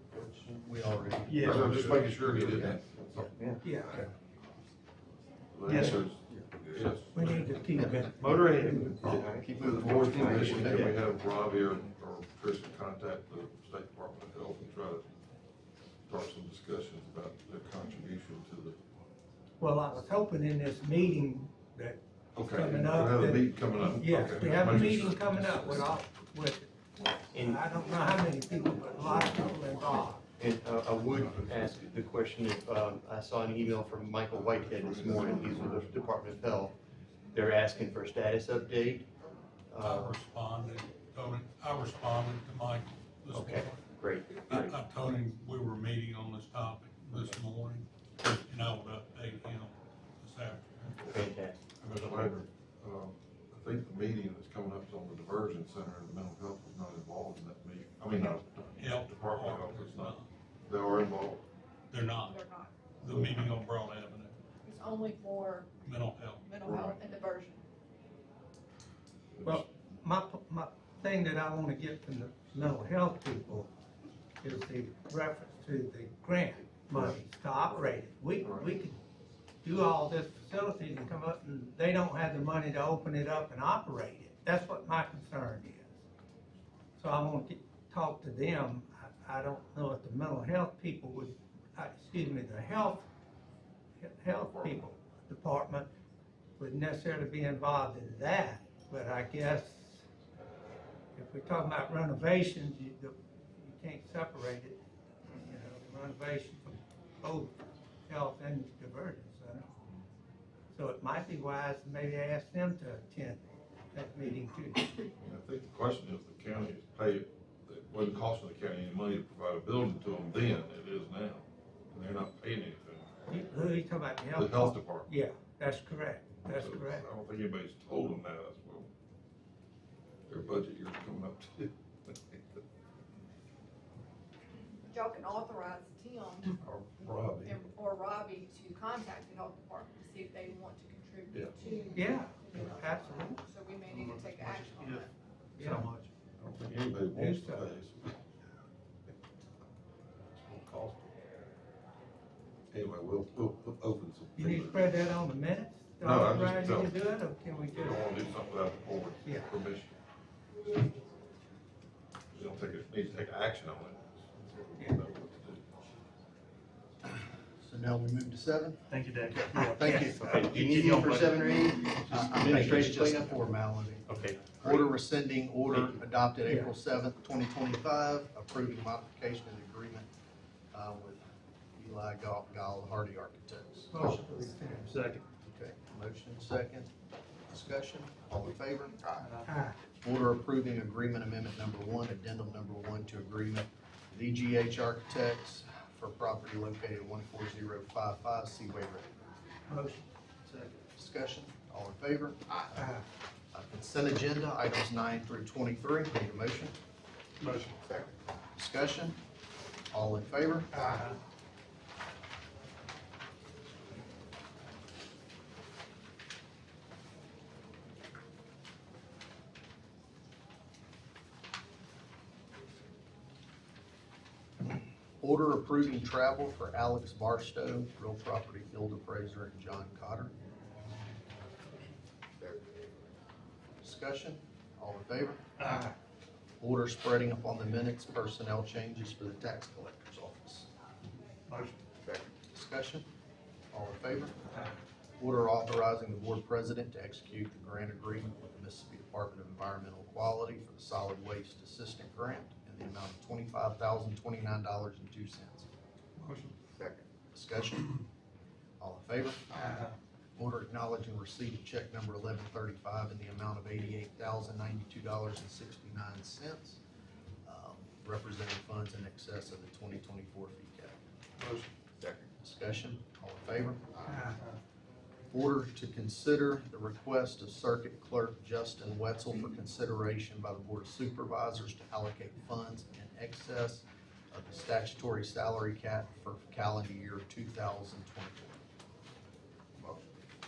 we already. Yes. I'm just making sure he did that. Yeah, Yes, sir. Yes. we need to keep it. Moderated. Keep The moving board's forward. permission that we have Rob here or Chris to contact the State Department of Health and try to start some discussions about their contribution to the. Well, I was hoping in this meeting that, Okay. Coming we up, have a that- meeting coming up. yes, Okay, we have a making meeting sure. coming up with all, with, And, I don't know how many people, but a lot of people involved. and uh, I would ask the question if, um, I saw an email from Michael Whitehead this morning, he's with the Department of Health. They're asking for a status update. I Uh, responded, told him, I responded to Mike this Okay, morning. great, I, great. I told him we were meeting on this topic this morning, and I would update him this afternoon. fantastic. Mr. Wagner, um, I think the meeting that's coming up is on the diversion center and the mental health is not involved in that meeting. I mean, not, Department of Health department Health is is not, not, they are involved. they're not, They're not. the meeting on Broad Avenue, It's only for mental health. mental health and diversion. Well, my, my thing that I wanna get from the mental health people is the reference to the grant money to operate it. We, we could do all this facilities and come up and they don't have the money to open it up and operate it. That's what my concern is. So I wanna get, talk to them. I, I don't know if the mental health people would, uh, excuse me, the health, health people, department would necessarily be involved in that, but I guess if we're talking about renovations, you, the- you can't separate it, you know, renovation from both health and diversion center. So it might be wise to maybe ask them to attend that meeting too. And I think the question is the county is paid, it wasn't costing the county any money to provide a building to them then, it is now. And they're not paying anything. You- Who are you talking about, the The health? health department. Yeah, that's correct, that's So, correct. I don't think anybody's told them that, as well. Their budget year's coming up too. But Y'all can authorize Tim Or Robbie. and- or Robbie to contact the health department to see if they want to contribute to. Yeah, you know, absolutely, So we may need to take action on that. yeah. I don't think anybody wants to so. pay. us. It's gonna cost them. Anyway, we'll, we'll we'll open some. You need to spread that on the minutes? No, I'm just Authorize you to telling- do it, or can we You do don't it? wanna do something without the board Yeah. permission. You don't take, it- need to take action on it. Yeah. So now we move to seven? Thank you, Dave. Thank you. Uh, Okay, Do you you need don't me for want- seven or eight? I think it's Administrative just a cleanup? formality. Okay, Order rescinding order adopted Yeah. April seventh, twenty twenty-five, approving modification of the agreement, uh, with Eli Gall, Gall Hardy Architects. Motion to rescind. Second. Okay, motion second, discussion, all in favor? Aye. Order approving agreement amendment number one, addendum number one to agreement with EGH Architects for property located one four zero five five Seaway Road. Motion. Second. Discussion, all in favor? Aye. Uh, Consent agenda, items nine through twenty-three, need a motion? Motion. Discussion, all in favor? Aye. Order approving travel for Alex Barstow, real property field appraiser, and John Cotter. Discussion, all in favor? Aye. Order spreading upon the minutes personnel changes for the tax collector's office. Motion. Discussion, all in favor? Order authorizing the board president to execute the grant agreement with the Mississippi Department of Environmental Quality for the solid waste assistant grant in the amount of twenty-five thousand, twenty-nine dollars and two cents. Motion. Discussion, all in favor? Aye. Order acknowledging receipt of check number eleven thirty-five in the amount of eighty-eight thousand ninety-two dollars and sixty-nine cents, um, representing funds in excess of the twenty twenty-four fee cap. Motion. Discussion, all in favor? Aye. Order to consider the request of Circuit Clerk Justin Wetzel for consideration by the Board of Supervisors to allocate funds in excess of the statutory salary cap for calendar year two thousand twenty-four.